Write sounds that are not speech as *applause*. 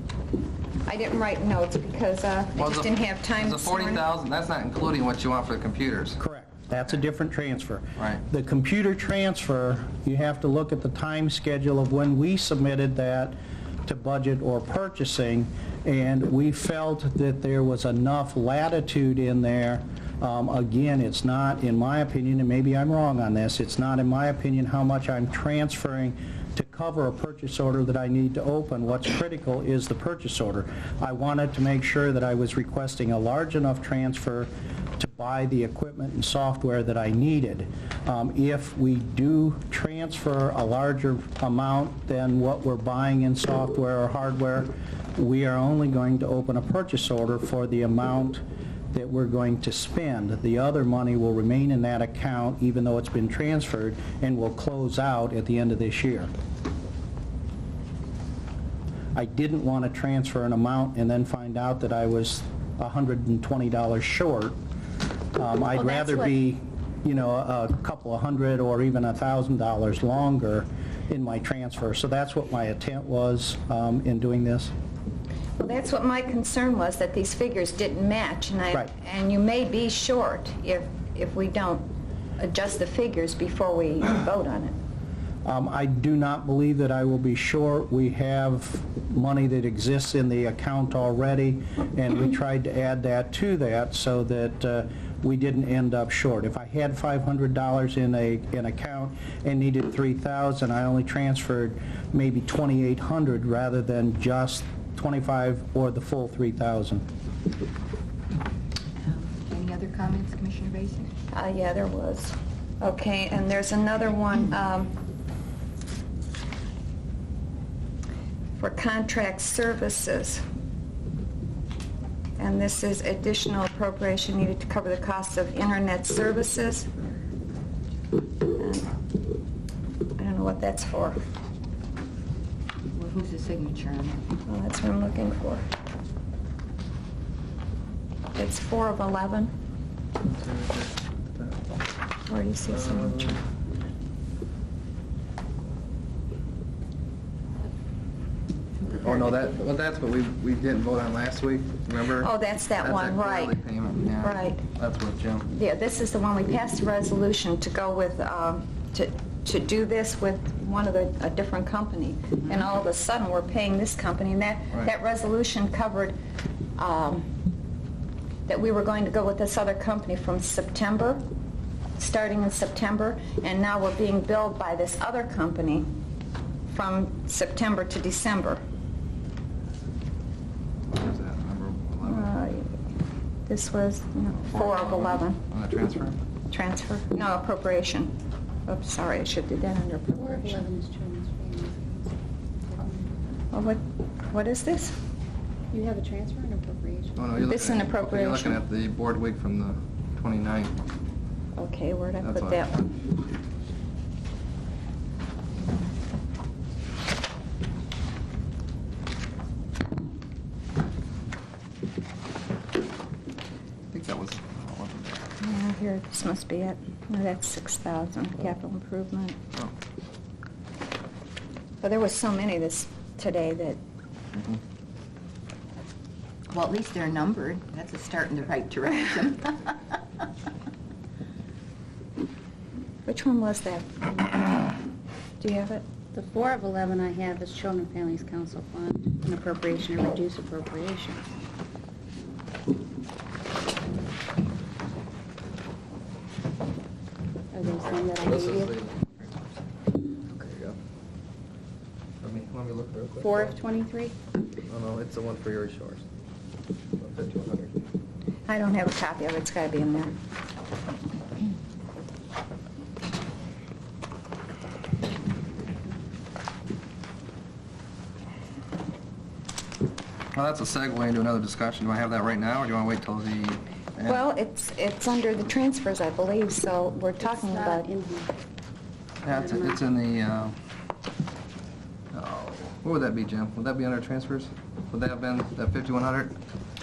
I didn't write notes because uh, I Well, just the- didn't have time The this morning. 40,000, that's not including what you want for the computers. Correct. That's a different transfer. Right. The computer transfer, you have to look at the time schedule of when we submitted that to budget or purchasing, and we felt that there was enough latitude in there. Um, Again, it's not, in my opinion, and maybe I'm wrong on this, it's not, in my opinion, how much I'm transferring to cover a purchase order that I need to open. What's critical is the purchase order. I wanted to make sure that I was requesting a large enough transfer to buy the equipment and software that I needed. Um, If we do transfer a larger amount than what we're buying in software or hardware, we are only going to open a purchase order for the amount that we're going to spend. The other money will remain in that account, even though it's been transferred, and will close out at the end of this year. I didn't want to transfer an amount and then find out that I was $120 short. Um, I'd that's rather what- be, you know, a a couple of hundred or even a $1,000 longer in my transfer. So that's what my intent was um, in doing this. Well, that's what my concern was, that these figures didn't match, and I, Right. and you may be short if, if we don't adjust the figures before we vote on it. Um, I do not believe that I will be short. We have money that exists in the account already, and we tried to add that to that so that uh, we didn't end up short. If I had $500 in a, an account and needed 3,000, I only transferred maybe 2,800 rather than just 25 or the full 3,000. Any other comments, Commissioner Vacy? Uh, yeah, there was. Okay, and there's another one, um, for contract services. And this is additional appropriation needed to cover the costs of internet services. And I don't know what that's for. Well, who's the signature on it? Well, that's what I'm looking for. It's four of 11. Where do you see signature? Oh, no, that, well, that's what we, we didn't vote on last week, remember? Oh, that's that That's one, right. quarterly payment, yeah. Right. That's what Jim, Yeah, this is the one we passed a resolution to go with, um, to to do this with one of the, a different company. And all of a sudden, we're paying this company, and that, Right. that resolution covered um, that we were going to go with this other company from September, starting in September, and now we're being billed by this other company from September to December. what was that, number 11? Uh, This was, you know, Uh, four of 11. On the transfer? Transfer? No, appropriation. Oops, sorry, I should do that under appropriation. Oh, What, what is this? You have a transfer and appropriation? Oh, no, you're This looking is an at- You're appropriation. looking at the board week from the 29th. Okay, where'd I That's put all. that one? I think that was, Yeah, here, this must be it. No, that's 6,000, capital improvement. oh, But there was so many this, today that, mhm. Well, at least they're numbered. That's a start in the right direction. *laughs* which one was that? Do you have it? The four of 11 I have is Children and Families Council Fund, an appropriation or reduce appropriation. Are those some that I This gave is the... you? There you go. Let me, let me look real quick. Four of 23? No, no, it's the one for yours, yours. 5100. I don't have a copy of it, it's gotta be in there. Well, that's a segue into another discussion. Do I have that right now, or do you want to wait till the end? Well, it's, it's under the transfers, I believe, so we're talking It's uh, not about... in here. Yeah, it's, it's in the, uh, oh, what would that be, Jim? Would that be under transfers? Would that have been, that 5100?